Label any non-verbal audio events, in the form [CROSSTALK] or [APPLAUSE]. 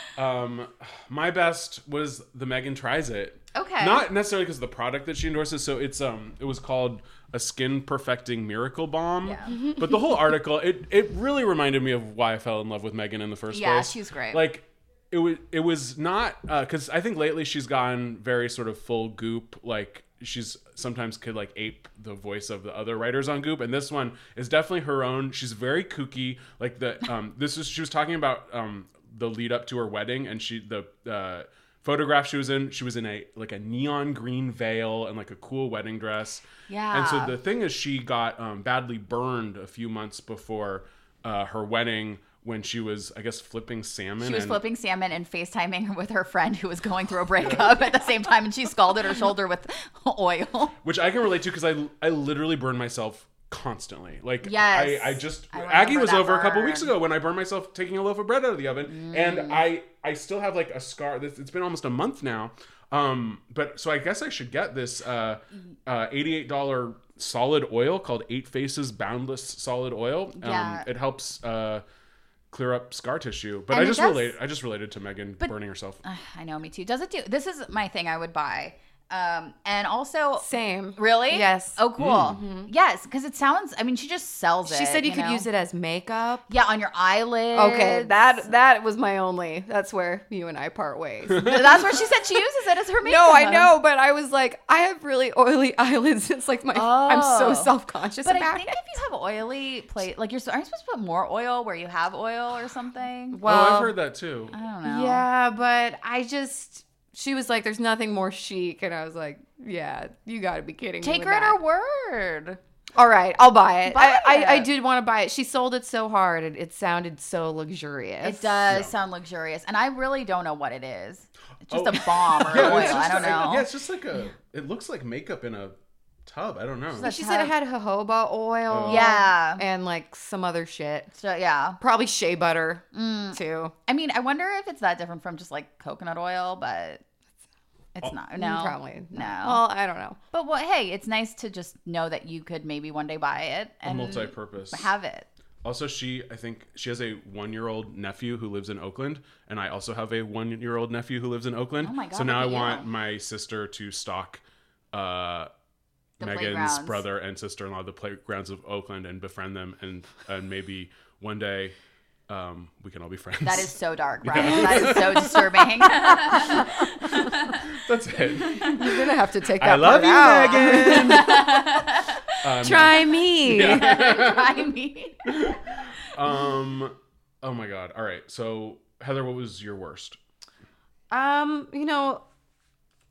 Um, my best was the Megan tries it. Okay. Not necessarily because of the product that she endorses. So it's um, it was called a skin perfecting miracle balm. [LAUGHS] but the whole article, it it really reminded me of why I fell in love with Megan in the first Yeah, place. Yeah, she's great. Like. It was. It was not because I think lately she's gone very sort of full goop. Like she's sometimes could like ape the voice of the other writers on Goop, and this one is definitely her own. She's very kooky. Like the um, this is she was talking about um the lead up to her wedding, and she the uh, photograph she was in. She was in a like a neon green veil and like a cool wedding dress. Yeah. And so the thing is, she got um, badly burned a few months before uh, her wedding when she was, I guess, flipping salmon. She was and- flipping salmon and FaceTiming [LAUGHS] with her friend who was going through a breakup at the same time, and she scalded her shoulder with [LAUGHS] oil. which I can relate to because I I literally burned myself constantly. Like Yes. I, I just I Aggie was over a couple weeks ago when I burned myself taking a loaf of bread out of the oven, and Mm. I I still have like a scar. This it's been almost a month now. Um, but so I guess I should get this uh, uh eighty eight dollar solid oil called Eight Faces Boundless Solid Oil. Um, Yeah. it helps uh clear up scar tissue. But And I just does- relate. I just related to Megan burning herself. I know, me too. Does it do? This is my thing. I would buy. Um, and also, Same. really? Yes. Oh, cool. Yes, because it sounds. I mean, she just sells it. She said you, could know? use it as makeup. Yeah, on your eyelids. Okay, that that was my only. That's where you and I part ways. [LAUGHS] That's where she said she uses it as her makeup. No, I know, but I was like, I have really oily [LAUGHS] eyelids. It's like my, I'm so Oh. self conscious But about I think it. if you have oily plate, like you're, aren't you supposed to put more oil where you have oil or something? Well, oh, I've heard that too. I don't know. yeah, but I just, she was like, there's nothing more chic, and I was like, yeah, you got to be kidding me. Take with her at that. her word. All right, I'll buy it. Buy I, I, I did want to buy it. She sold it so hard, it, it sounded so luxurious. It does sound luxurious, and I really don't know what it is. It's just Oh. a bomb or [LAUGHS] Yeah, oil. I don't know. Yeah, it's just like a. It looks like makeup in a tub. I don't know. So she said it had jojoba oil. Oh. Yeah. And like some other shit. So yeah, Probably shea butter Mm. too. I mean, I wonder if it's that different from just like coconut oil, but it's Oh. not. No, Probably. no. Well, I don't know. but what? Hey, it's nice to just know that you could maybe one day buy it a multi-purpose. have it. Also, she, I think she has a one-year-old nephew who lives in Oakland, and I also have a one-year-old nephew who lives in Oakland. Oh my God, So now I want you. my sister to stock uh, The Megan's brother and sister-in-law the playgrounds of Oakland and befriend them, and and maybe one day um, we can all be friends. That is so dark, [LAUGHS] Brian. That is so disturbing. [LAUGHS] that's it. You're gonna have to take that. I love part you, out. Megan. [LAUGHS] Um, Try me. I mean, um. Oh my God. All right. So Heather, what was your worst? Um, you know,